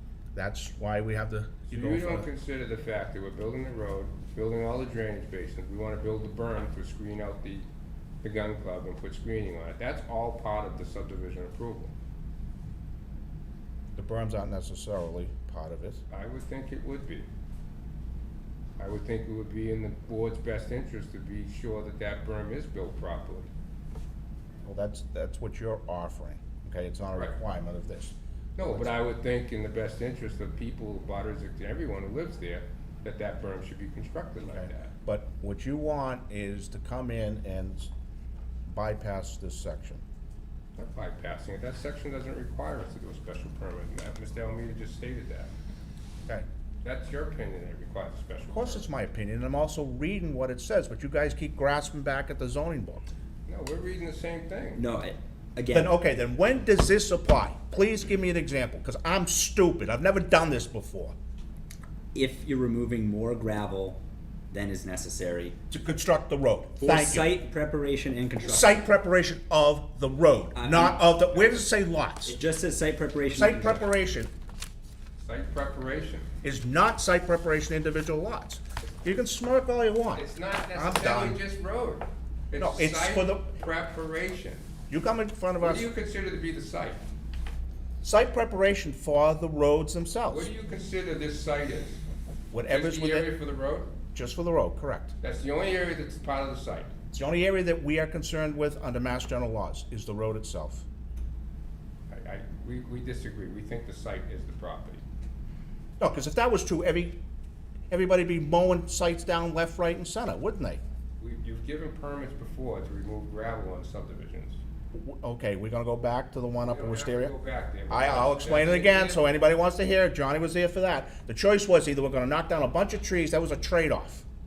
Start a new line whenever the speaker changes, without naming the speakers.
that's why we have the.
So
you go
you
for
don't
the-
consider the fact that we're building the road, building all the drainage basins, we wanna build the berm to screen out the, the gun club and put screening on it, that's all part of the subdivision approval.
The berms aren't necessarily part of it.
I would think it would be. I would think it would be in the board's best interest to be sure that that berm is built properly.
Well, that's, that's what you're offering, okay? It's not a
Right.
requirement of this.
No, but I would think in the best interest of people, butters, and everyone who lives there, that that berm should be constructed like
okay?
that.
But what you want is to come in and bypass this section.
Not bypassing it, that section doesn't require us to do a special permit, and that, Mr. Almeida just stated that.
Okay.
That's your opinion that it requires a special
Of course,
permit.
it's my opinion, and I'm also reading what it says, but you guys keep grasping back at the zoning book.
No, we're reading the same thing.
No, I-
Then,
again,
okay, then when does this apply? Please give me an example, because I'm stupid. I've never done this before.
if you're removing more gravel than is necessary
To construct the road.
for
Thank you.
site preparation and construction.
Site preparation of the road,
I-
not of the, where does it say lots?
Uh, It just says site preparation.
Site preparation
Site preparation,
is not site preparation individual lots. You can smirk all you want.
it's not
I'm
necessarily
done.
just road.
No, it's for the-
Site preparation.
You come in front of
What
us,
do you consider to be the site?
site preparation for the roads
What
themselves,
do you consider this site is?
whatever's
Just the area
within,
for the road?
just for the road, correct.
That's the only area that's part of the site.
It's the only area that we are concerned with under mass general laws, is the road itself.
I, I, we, we disagree, we think the site is the property.
No, because if that was true, every, everybody'd be mowing sites down left, right, and center, wouldn't they?
We, you've given permits before to remove gravel on subdivisions.
W- Okay, we're gonna go back to the one up
We
in
don't have to
Wisteria?
go back there.
I, I'll explain it again, so anybody wants to hear, it, Johnny was there for that. The choice was either we're gonna knock down a bunch of trees, that was a trade-off.